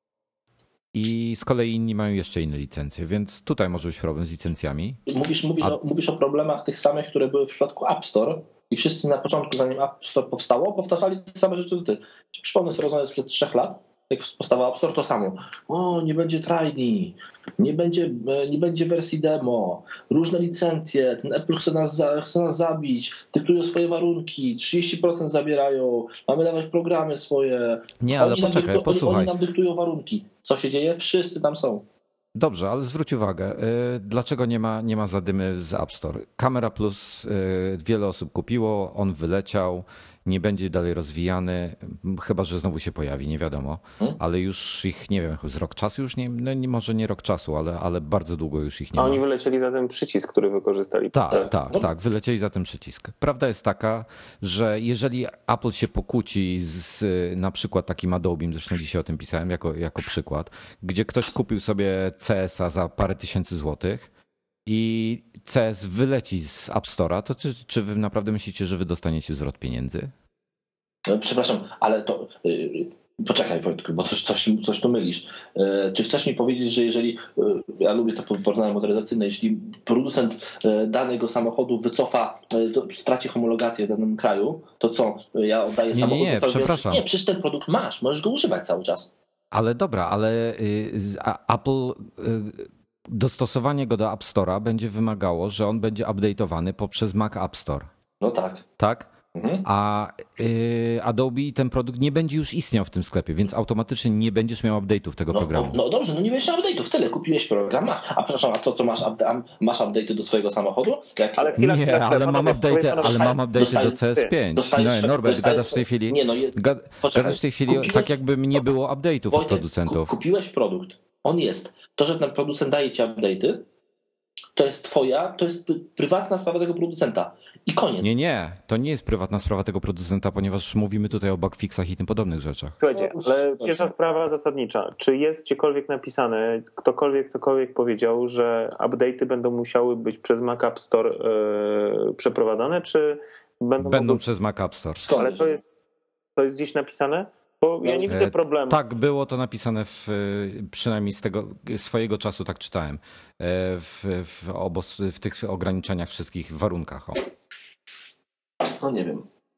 I z kolei inni mają jeszcze inne licencje, więc tutaj może być problem z licencjami. Mówisz, mówisz, A... o, mówisz o problemach tych samych, które były w przypadku App Store i wszyscy na początku, zanim App Store powstało, powtarzali te same rzeczy. Ty. Przypomnę sobie rozmowę sprzed trzech lat, jak powstała App Store, to samo. O, nie będzie trajni, nie będzie, nie będzie wersji demo, różne licencje, ten Apple chce nas, chce nas zabić, dyktują swoje warunki, 30% zabierają, mamy dawać programy swoje. Nie, ale oni poczekaj, posłuchaj. Oni nam dyktują warunki. Co się dzieje? Wszyscy tam są. Dobrze, ale zwróć uwagę, y, dlaczego nie ma, nie ma zadymy z App Store? Kamera Plus y, wiele osób kupiło, on wyleciał, nie będzie dalej rozwijany, chyba że znowu się pojawi, nie wiadomo, hmm? ale już ich, nie wiem, z rok czasu już nie, no nie może nie rok czasu, ale, ale bardzo długo już ich nie A ma. oni wylecieli za ten przycisk, który wykorzystali. Tak, tak, no. tak, wylecieli za ten przycisk. Prawda jest taka, że jeżeli Apple się pokłóci z na przykład takim Adobe, zresztą dzisiaj o tym pisałem jako, jako przykład, gdzie ktoś kupił sobie CS-a za parę tysięcy złotych, i CS wyleci z App Store'a, to czy, czy wy naprawdę myślicie, że wy dostaniecie zwrot pieniędzy? No, przepraszam, ale to. Yy, poczekaj, Wojtku, bo coś, coś, coś tu mylisz. Yy, czy chcesz mi powiedzieć, że jeżeli. Yy, ja lubię to porównanie motoryzacyjne, jeśli producent y, danego samochodu wycofa, y, straci homologację w danym kraju, to co? Ja oddaję nie, samochód. Nie, nie, przepraszam. Nie, przecież ten produkt masz, możesz go używać cały czas. Ale dobra, ale y, Apple dostosowanie go do App Store'a będzie wymagało, że on będzie update'owany poprzez Mac App Store. No tak. Tak? Mhm. A y, Adobe ten produkt nie będzie już istniał w tym sklepie, więc automatycznie nie będziesz miał update'ów tego no, programu. No, no, dobrze, no nie będziesz miał update'ów, tyle kupiłeś program, masz. A przepraszam, a to co masz, masz update'y do swojego samochodu? Jak... Ale chwila, nie, chwila, ale mam update'y, ale mam update'y do CS5. No, Norbert, gadasz w tej chwili, nie, no, je... gadasz w tej chwili kupiłeś... tak jakby nie było update'ów od producentów. Kupiłeś produkt, on jest. To, że ten producent daje ci update'y, to jest twoja, to jest prywatna sprawa tego producenta. I koniec. Nie, nie, to nie jest prywatna sprawa tego producenta, ponieważ mówimy tutaj o bugfixach i tym podobnych rzeczach. Słuchajcie, no, ale pierwsza sprawa zasadnicza. Czy jest gdziekolwiek napisane, ktokolwiek cokolwiek powiedział, że update'y będą musiały być przez Mac App Store yy, przeprowadzane, czy będą... Będą mogły... przez Mac App Store. Skąd? Ale to jest, to jest gdzieś napisane? Bo ja nie widzę e, problemu. Tak, było to napisane w, przynajmniej z tego swojego czasu, tak czytałem, e, w, w, obos, w tych ograniczeniach wszystkich warunkach. O. No nie wiem.